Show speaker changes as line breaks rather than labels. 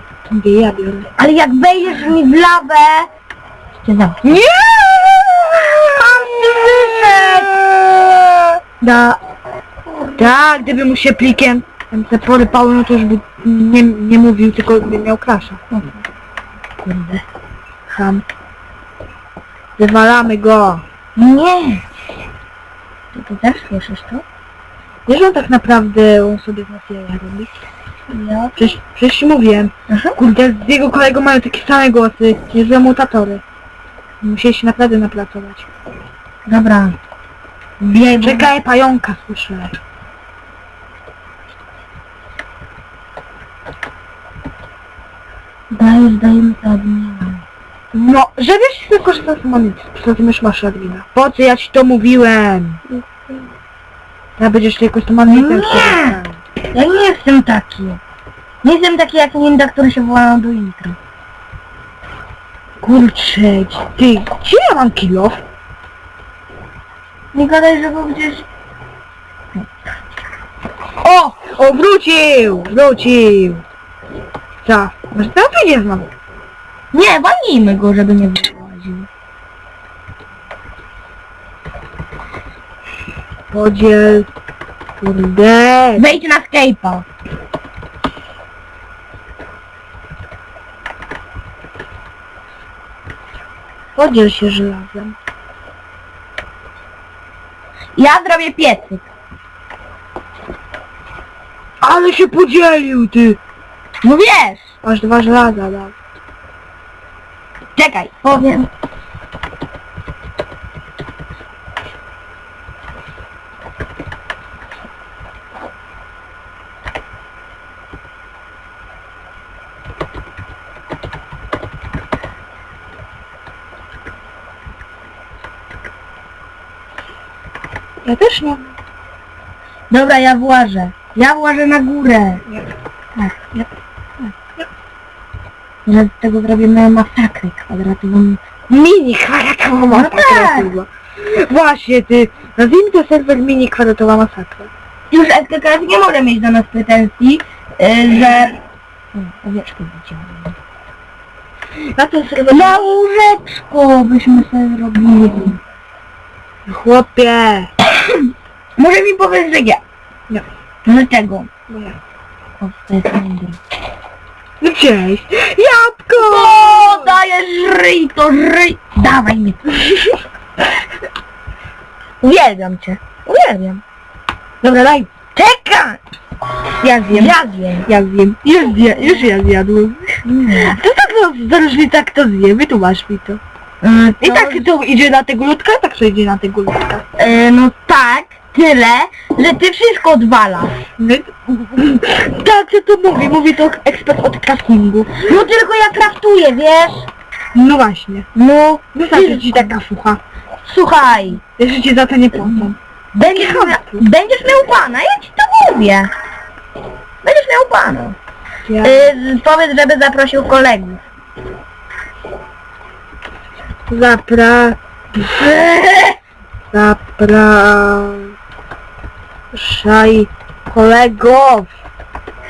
Gdzie ja biorę?
ale jak wejdziesz mi w lawę... Cię zamknę.
Nie!
Mam wyszedł!
Da. Tak, gdyby mu się plikiem te porypały, no to już by nie, nie mówił, tylko by miał krasza. Kurde. Ham. Wywalamy go.
Nie! Ty to też słyszysz to?
Wiesz, on tak naprawdę on sobie z nas jaja robi?
Ja?
Przecież, przecież ci mówiłem.
Aha.
Kurde, z jego kolegą mają takie same głosy. Niezłe mutatory. Musieli się naprawdę napracować.
Dobra. Bo...
Czekaj, pająka słyszę.
Dajesz, dajemy to admina.
No, żebyś sobie korzystał z amunicji. Poza tym już masz admina. Po co ja ci to mówiłem? Ja będziesz ty jakoś amunicję
Nie.
korzystał.
Ja nie jestem taki. Nie jestem taki jak ninja, który się woła do intro.
Kurczę, ty, gdzie ja mam kilo?
Nie gadaj, że go gdzieś...
O! O, wrócił! Wrócił! Co? Może teraz wyjdzie znowu?
Nie, walnijmy go, żeby nie wyłaził.
Podziel. Kurde.
Wejdź na Skype'a.
Podziel się żelazem.
Ja zrobię piecyk.
Ale się podzielił, ty!
No wiesz!
Masz dwa żelaza, da.
Czekaj, powiem.
Ja też nie.
Dobra, ja włażę. Ja włażę na górę.
Nie.
Tak, ja. Ja z tego zrobimy masakrę kwadratową.
Mini kwadratowa masakra
tak.
chyba. Właśnie, ty. Nazwijmy to serwer mini kwadratowa masakra.
Już SKKF nie może mieć do nas pretensji, y, że... Owieczkę widziałem.
Na ten serwer...
Na łóżeczko byśmy sobie zrobili.
Chłopie!
Może mi powiedz, że nie.
Nie.
Dlaczego?
Nie.
O, to jest mądre.
No cześć! Jabłko!
O, dajesz żyj, to żyj! Dawaj mi. Uwielbiam cię. Uwielbiam.
Dobra, daj.
Czekaj! Ja zjem.
Ja
zjem.
Ja zjem. Już, zje, już ja zjadłem. To tak za różnica kto zje, wytłumacz mi to.
Y,
I
to-
tak to idzie na tego ludka, tak to idzie na tego ludka.
Y, no tak, tyle, że ty wszystko odwalasz.
No, tak, co to mówi? Mówi to ekspert od craftingu.
No tylko ja kraftuję, wiesz?
No właśnie.
No,
Wystarczy ci taka fucha.
słuchaj,
Jeszcze ci za to nie płacą.
będziesz, mia będziesz miał pana, ja ci to mówię. Będziesz miał pana.
Ja...
Y, powiedz, żeby zaprosił kolegów.
Zapra... Zapraszaj kolegów.